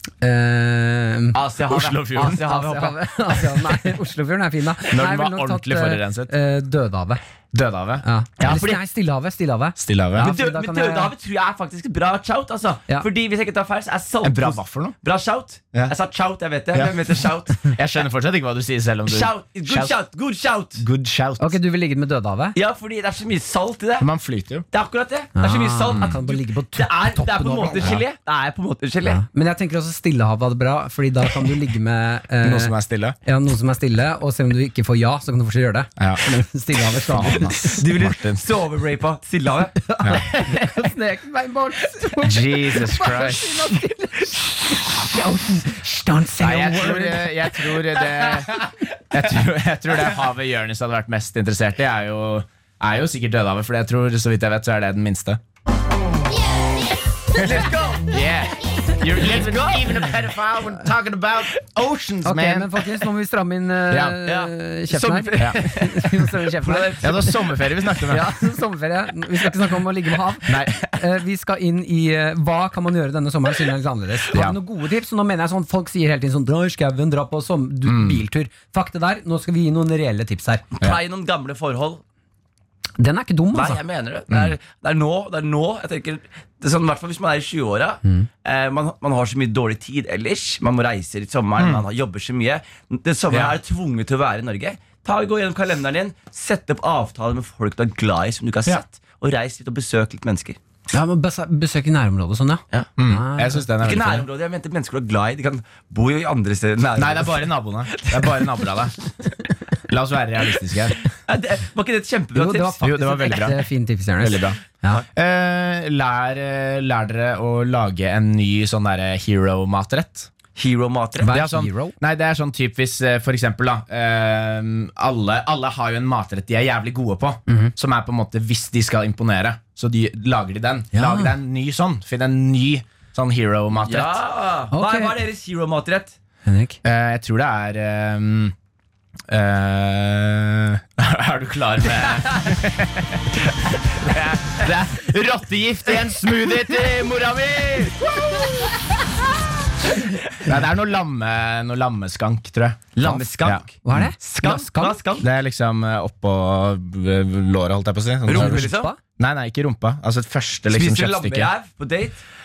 Eh, Asiahavet. Oslofjorden. Asiahavet, håper jeg. Asiahavet. Asiahavet. Nei, Oslofjorden er fin, da. den Nei, jeg var ville nok tatt, ordentlig eh, forurenset. eh, Dødehavet. Dødehavet? Ja. Eller, fordi- Nei, Stillehavet. Stillehavet. Stillehavet? Ja. Men fordi dø- da men kan jeg- Dødehavet tror jeg er faktisk et bra shout. Altså. Ja. Fordi Hvis jeg ikke tar feil, så er En bra saltpose vaffel nå? Bra shout. Ja. Jeg sa shout, jeg vet det. Ja. Hvem heter shout? Jeg skjønner fortsatt ikke hva du sier, selv om du Shout, Good shout. Shout. good shout Good shout. Ok, Du vil ligge med Dødehavet? Ja, fordi det er så mye salt i det. Man flyter jo. Det er akkurat det. Det er så mye salt Ah, at Kan du- bare ligge på to det er, toppen det er på av en måte hverandre. gelé. Det er på en måte gelé. Men jeg tenker også Stillehavet er bra, Fordi da kan du ligge med eh, Noe som er stille. ja, noen som er stille, og selv om du ikke får ja, så kan du fortsatt gjøre det. Ja. Stillehavet skal ha den, ass. Du ville Martin. soverapa Stillehavet. Snek meg bort. Jesus Christ. Don't say Nei, a jeg tror, word. eh, jeg tror det jeg tror, jeg tror det havet Jonis hadde vært mest interessert i, er jo, er jo sikkert Dødehavet. For jeg tror, så vidt jeg vet, så er det den minste. Let's go! Yeah. You're even, even a pedophile when talking about oceans, Ok, man. men folkens, nå må vi stramme inn eh, Ja. Ja. kjeften her. Ja. Vi må stramme inn kjeften her. ja, det var sommerferie vi snakket om. Ja, sommerferie. Vi skal ikke snakke om å ligge med hav. Nei. Eh, Vi skal inn i eh, hva kan man gjøre denne sommeren siden det er litt annerledes. Har Ja. du noen gode tips? Og nå mener jeg sånn, Folk sier hele tiden sånn dra i skauen, dra på som, du, Mm. biltur. Fuck det der. Nå skal vi gi noen reelle tips her. Pleie noen gamle forhold. Den er ikke dum, Nei, altså. jeg mener det. Det er, det er nå. Det er nå jeg tenker, det er sånn, I hvert fall hvis man er i 20-åra. Mm. Eh, man, man har så mye dårlig tid ellers. Man må reise i sommeren, Mm. man har, jobber så mye. Den sommeren Ja. er du tvunget til å være i Norge. Ta, gå gjennom kalenderen din, Sett opp avtaler med folk du er glad i, som du ikke har Ja. sett. Og reis litt og besøk litt mennesker. Ja, men bes- Besøk i nærområdet og sånn, ja. Ja. Nei. Mm. Jeg synes den er Ikke veldig fin. nærområdet, jeg mente mennesker du er glad i. De kan bo i andre steder. enn Nei, det nærområdet. er bare naboene. Det er bare naboer av deg. La oss være realistiske her. Ja, det, var ikke det et kjempebra Jo, det var tips? faktisk Jo, det var veldig et bra. ekte fint tips, Jonis. Veldig bra. Ja. Eh, lær, eh, lær dere å lage en ny sånn derre hero-matrett. Hero-matere. Hva Det er er sånn, hero? nei, det er sånn typ hvis eh, for eksempel da, eh, alle, alle har jo en matrett de er jævlig gode på, Mhm. som er på en måte hvis de skal imponere, så de, lager de den. Ja. Lag deg en ny sånn. Finn en ny sånn hero-matrett. Ja. Hva, er- Ok. hva er deres hero-matrett? Henrik? Eh, jeg tror det er ehm, eh, Er du klar med Det er- Det er rottegift i en smoothie til mora mi! Nei, det er noe, lamme, noe lammeskank, tror jeg. Lammeskank? Ja. Hva er det? Skank? Hva er skank? Det er liksom eh, oppå eh, låret, holdt jeg på å si. Sånn- Rumpe, liksom? Nei, nei, ikke rumpa. Altså første liksom, Spiser du kjøttstykke. lammeræv på date?